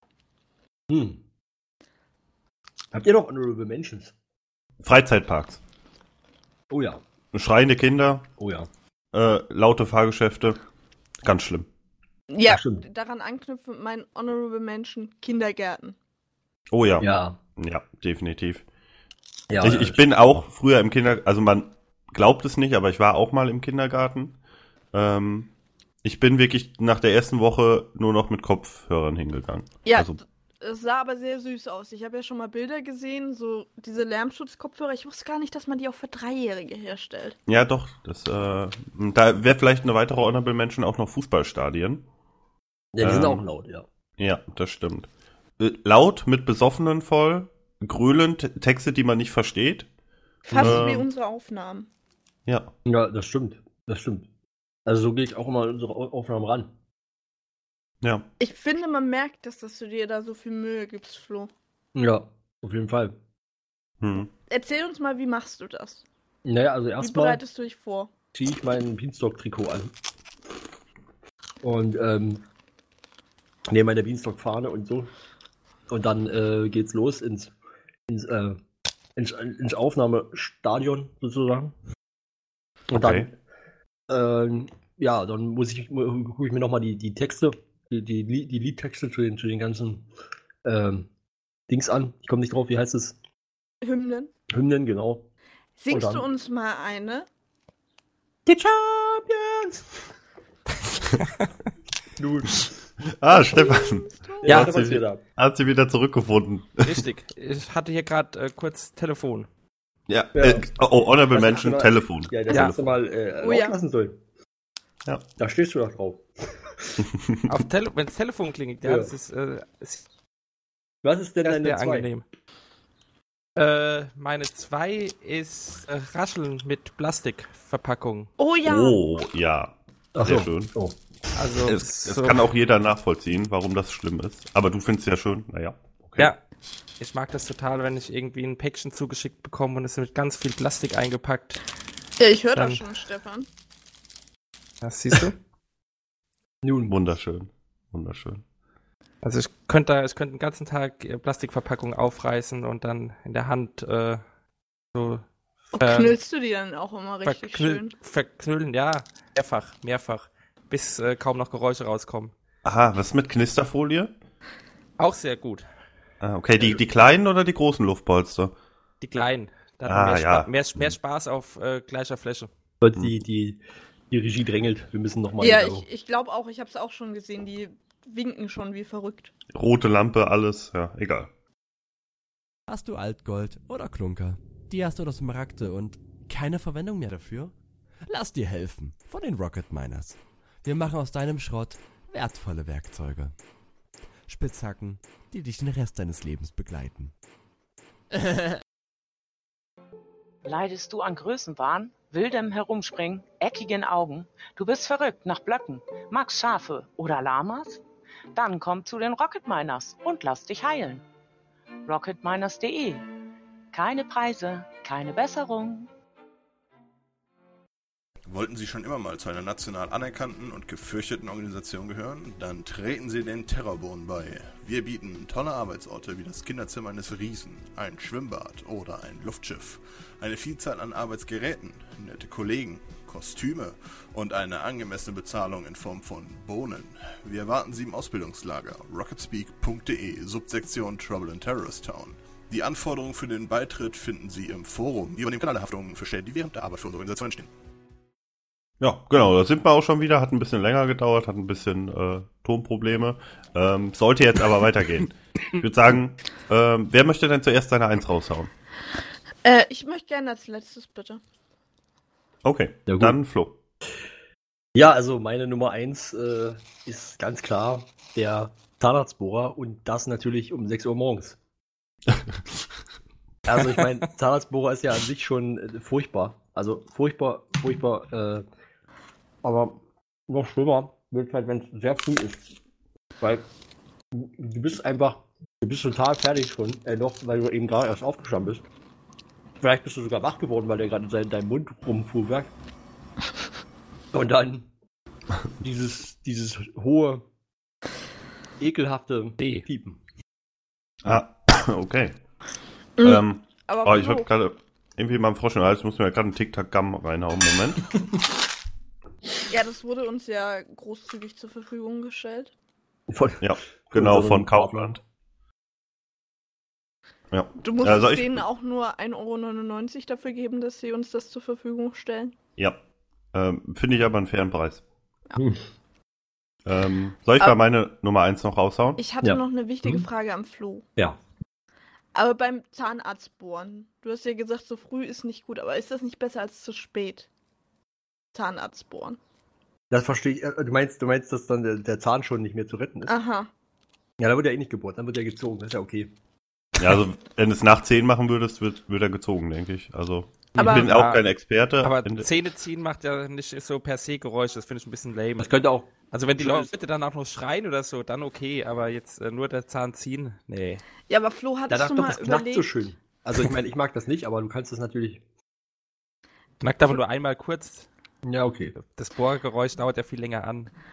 Hm. Habt ihr noch Honorable Mentions? Freizeitparks. Oh ja. Schreiende Kinder, Oh ja. äh, laute Fahrgeschäfte. Ganz schlimm. Ja, stimmt. daran anknüpfend mein Honorable Mention Kindergärten. Oh ja. Ja. Ja, definitiv. ja äh, ich ich bin auch früher im Kindergarten, also man glaubt es nicht, aber ich war auch mal im Kindergarten. Ähm, ich bin wirklich nach der ersten Woche nur noch mit Kopfhörern hingegangen. Ja, Also, d- es sah aber sehr süß aus. Ich habe ja schon mal Bilder gesehen, so diese Lärmschutzkopfhörer. Ich wusste gar nicht, dass man die auch für Dreijährige herstellt. ja, doch. Das, äh, da wäre vielleicht eine weitere Honorable Mention auch noch Fußballstadien. Ja, die sind Ähm, auch laut, ja. Ja, das stimmt. Äh, laut, mit Besoffenen voll, gröhlend, Texte, die man nicht versteht. Fast wie Ähm. unsere Aufnahmen. Ja, Ja, das stimmt. Das stimmt. Also so gehe ich auch immer an unsere Au- Aufnahmen ran. ja. Ich finde, man merkt das, dass du dir da so viel Mühe gibst, Flo. Ja, auf jeden Fall. Hm. Erzähl uns mal, wie machst du das? Naja, also Wie erstmal bereitest du dich vor? ziehe ich mein Beanstalk-Trikot an. Und ähm, nehme meine Beanstalk-Fahne und so. Und dann äh, geht's los ins, ins, äh, ins, ins Aufnahmestadion sozusagen. Und Okay. dann, ähm, ja, dann muss ich, mu- gucke ich mir nochmal die, die Texte, die, die, Lied- die Liedtexte zu den, zu den ganzen ähm, Dings an. Ich komme nicht drauf, wie heißt es? Hymnen. Hymnen, genau. Singst Und du dann- uns mal eine? Die Champions! Nun. Ah, Stefan. Ja, Hat Stefan ist sie- wieder. Hat sie wieder zurückgefunden. Richtig. Ich hatte hier gerade äh, kurz Telefon. Ja. Äh, oh, Honorable Das hättest du Mention, mal- Telefon. Also, genau, Ja, das Ja. hättest du mal äh, Oh ja. laufen lassen sollen. Ja. Da stehst du doch drauf. Auf Tele Wenn das Telefon klingelt, ja, Ja. das ist, äh, ist Was ist denn sehr, deine sehr zwei? angenehm. Äh, meine 2 ist äh, Rascheln mit Plastikverpackung. Oh ja. Oh, ja. Ach Sehr so. schön. Oh. Also, Es, so- es kann auch jeder nachvollziehen, warum das schlimm ist. Aber du findest es ja schön. Naja. Okay. Ja, ich mag das total, wenn ich irgendwie ein Päckchen zugeschickt bekomme und es ist mit ganz viel Plastik eingepackt. Ja, ich höre Dann- das schon, Stefan. Das siehst du? Nun, Wunderschön. Wunderschön. Also ich könnte da- ich könnte den ganzen Tag äh, Plastikverpackungen aufreißen und dann in der Hand äh, so Oh, Ähm, knüllst du die dann auch immer richtig verknü schön? verknüllen, ja, mehrfach, mehrfach, bis äh, kaum noch Geräusche rauskommen. Aha, was mit Knisterfolie? Auch sehr gut. Ah, okay, die, die kleinen oder die großen Luftpolster? Die kleinen, da Ah, hat mehr, ja. Spa mehr, mehr Spaß auf äh, gleicher Fläche. Leute, die, die, die Regie drängelt. Wir müssen nochmal. Ja, ich, ich glaube auch, ich habe es auch schon gesehen. Die winken schon wie verrückt. Rote Lampe, alles, ja, egal. Hast du Altgold oder Klunker? Dias oder Smaragde und keine Verwendung mehr dafür? Lass dir helfen von den Rocket Miners. Wir machen aus deinem Schrott wertvolle Werkzeuge. Spitzhacken, die dich den Rest deines Lebens begleiten. Leidest du an Größenwahn, wildem Herumspringen, eckigen Augen? Du bist verrückt nach Blöcken, magst Schafe oder Lamas? Dann komm zu den Rocket Miners und lass dich heilen. Rocketminers.de Keine Preise, keine Besserung. Wollten Sie schon immer mal zu einer national anerkannten und gefürchteten Organisation gehören? Dann treten Sie den Terrorbohnen bei. Wir bieten tolle Arbeitsorte wie das Kinderzimmer eines Riesen, ein Schwimmbad oder ein Luftschiff, eine Vielzahl an Arbeitsgeräten, nette Kollegen, Kostüme und eine angemessene Bezahlung in Form von Bohnen. Wir erwarten Sie im Ausbildungslager rocketspeak.de, Subsektion Trouble in Terrorist Town. Die Anforderungen für den Beitritt finden Sie im Forum. Wir übernehmen keinerlei Haftungen für Schäden, die während der Arbeit für unsere Organisation entstehen. Ja, genau, da sind wir auch schon wieder. Hat ein bisschen länger gedauert, hat ein bisschen äh, Tonprobleme. Ähm, sollte jetzt aber weitergehen. Ich würde sagen, ähm, wer möchte denn zuerst seine Eins raushauen? Äh, ich möchte gerne als letztes bitte. Okay, Ja, gut. dann Flo. ja, also meine Nummer eins äh, ist ganz klar der Zahnarztbohrer und das natürlich um 6 Uhr morgens. Also ich meine, Zahnarztbohrer ist ja an sich schon äh, furchtbar. Also furchtbar, furchtbar. Äh, aber noch schlimmer wird halt, wenn es sehr früh ist. Weil du du bist einfach, du bist total fertig schon, äh, noch, weil du eben gerade erst aufgestanden bist. Vielleicht bist du sogar wach geworden, weil der gerade in deinem Mund rumfuhrwerk. Und dann dieses, dieses hohe, ekelhafte D. Piepen. Ah, okay. Mhm. Ähm, Aber oh, ich wieso? habe gerade irgendwie mal einen Frosch im Hals, muss mir ja gerade einen Tic-Tac-Gum reinhauen. Moment. ja, das wurde uns ja großzügig zur Verfügung gestellt. Von, Ja, genau, unserem von Kaufland. Ja. Du musst Also ich- denen auch nur 1,99 Euro dafür geben, dass sie uns das zur Verfügung stellen. Ja. Ähm, Finde ich aber einen fairen Preis. Hm. Ähm, soll ich mal Aber- meine Nummer 1 noch raushauen? Ich hatte Ja. noch eine wichtige Mhm. Frage am Flo. Ja. Aber beim Zahnarzt bohren. Du hast ja gesagt, so früh ist nicht gut, aber ist das nicht besser als zu spät? Zahnarzt bohren. Das verstehe ich. äh, Du meinst, du meinst, dass dann der, der Zahn schon nicht mehr zu retten ist? Aha. Ja, da wird er eh nicht gebohrt, dann wird er gezogen, das ist ja okay. Ja, also wenn du es nach 10 machen würdest, wird, wird er gezogen, denke ich. Also Aber- ich bin Ja. auch kein Experte. Aber In- Zähne ziehen macht ja nicht so per se Geräusche, das finde ich ein bisschen lame. Das könnte auch. Also wenn die Leute dann auch noch schreien oder so, dann okay, aber jetzt äh, nur der Zahn ziehen, nee. Ja, aber Flo, Da hattest darf du doch mal das knackt überlegt? so schön. Also ich meine, ich mag das nicht, aber du kannst das natürlich. Knackt aber nur einmal kurz. Ja, okay. Das Bohrgeräusch dauert ja viel länger an.